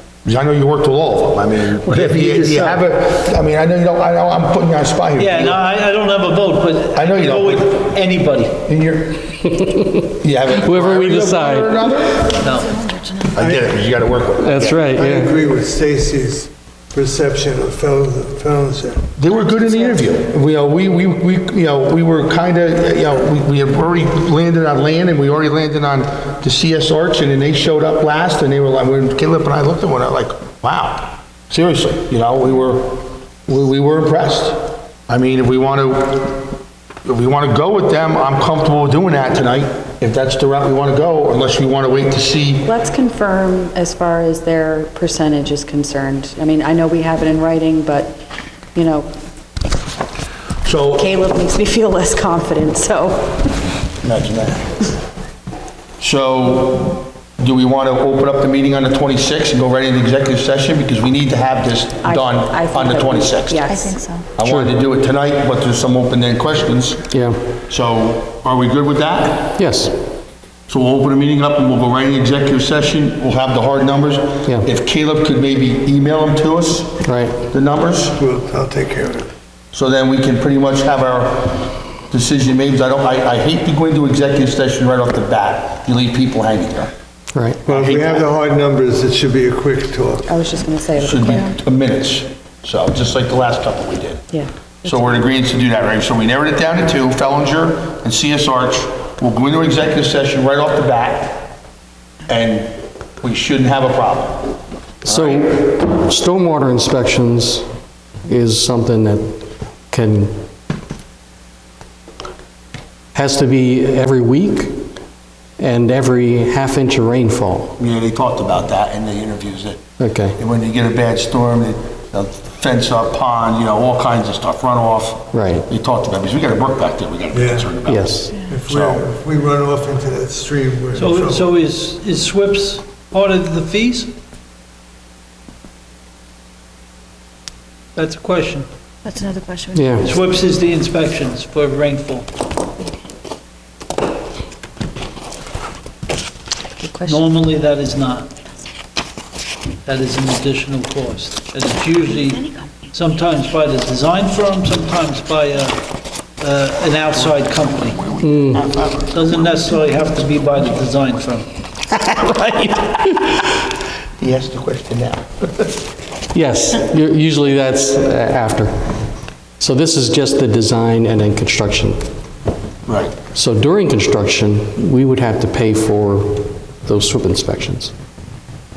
Because I know you worked with all of them, I mean, Whatever if you you, you decide. have a, I mean, I know you don't, I know I'm putting you on the spot here. Yeah, no, I, I don't have a vote, but. I know you I'd go don't. with Anybody, In your, you have a. Whoever we priority of one decide. or another? no. I get it, because you gotta work with it. That's right, I yeah. agree with Stacy's perception of Felonzer. They were good in the interview. We, uh, we, we, we, you know, we were kinda, you know, we, we had already landed on land, and we already landed on the CS Arch, and then they showed up last, and they were like, when Caleb and I looked at one, another like, wow, seriously, you know, we were, we, we were impressed. I mean, if we wanna, if we want to go with them, I'm comfortable doing that tonight, if that's the route we want to go, unless we want to wait to see. Let's confirm as far as their percentage is concerned. I mean, I know we have it in writing, but, you know, So, Caleb makes me feel less confident, so. imagine that. So, do we want to open up the meeting on the 26th and go right into executive session? Because we need to have this I- done I think on the that we- 26th. I Yes. think so. I wanted to do it tonight, but there's some open-ended questions. Yeah. So, are we good with that? Yes. So we'll open the meeting up and we'll go right into executive session. We'll have the hard numbers. Yeah. If Caleb could maybe email them to us. Right. The numbers, Well, I'll take care of it. so then we can pretty much have our decision made. 'cause I don't, I, I hate to go into executive session right off the bat. You leave people hanging there. Right. Well, if we have the hard numbers, it should be a quick talk. I was just going to say, Should be minutes. So, just like the last couple we did. yeah. So we're in agreement to do that, right? So we narrowed it down to two, Fellinger and CS Arch. We'll go into executive session right off the bat, and we shouldn't have a problem. So stormwater inspections is something that can, has to be every week and every half inch of rainfall. Yeah, they talked about that in the interviews, that Okay. that when you get a bad storm, they- they'll fence up pond, you know, all kinds of stuff, runoff. Right. They talked about, it, because we got to work back there, we got to be Yeah. concerned about. Yes. If we're- if we run off into that stream, we're in So, trouble. so is, is SWIP's part of the fees? That's a question. That's another question. Yeah. SWIP's is the inspections for rainfall. Good question. Normally, that is not. That is an additional cost. And it's usually, sometimes by the design firm, sometimes by a, uh, an outside company. Hmm. Doesn't necessarily have to be by the design firm. He asked the question now. Yes, u- usually that's uh, after. So this is just the design and then construction. Right. So during construction, we would have to pay for those SWIP inspections.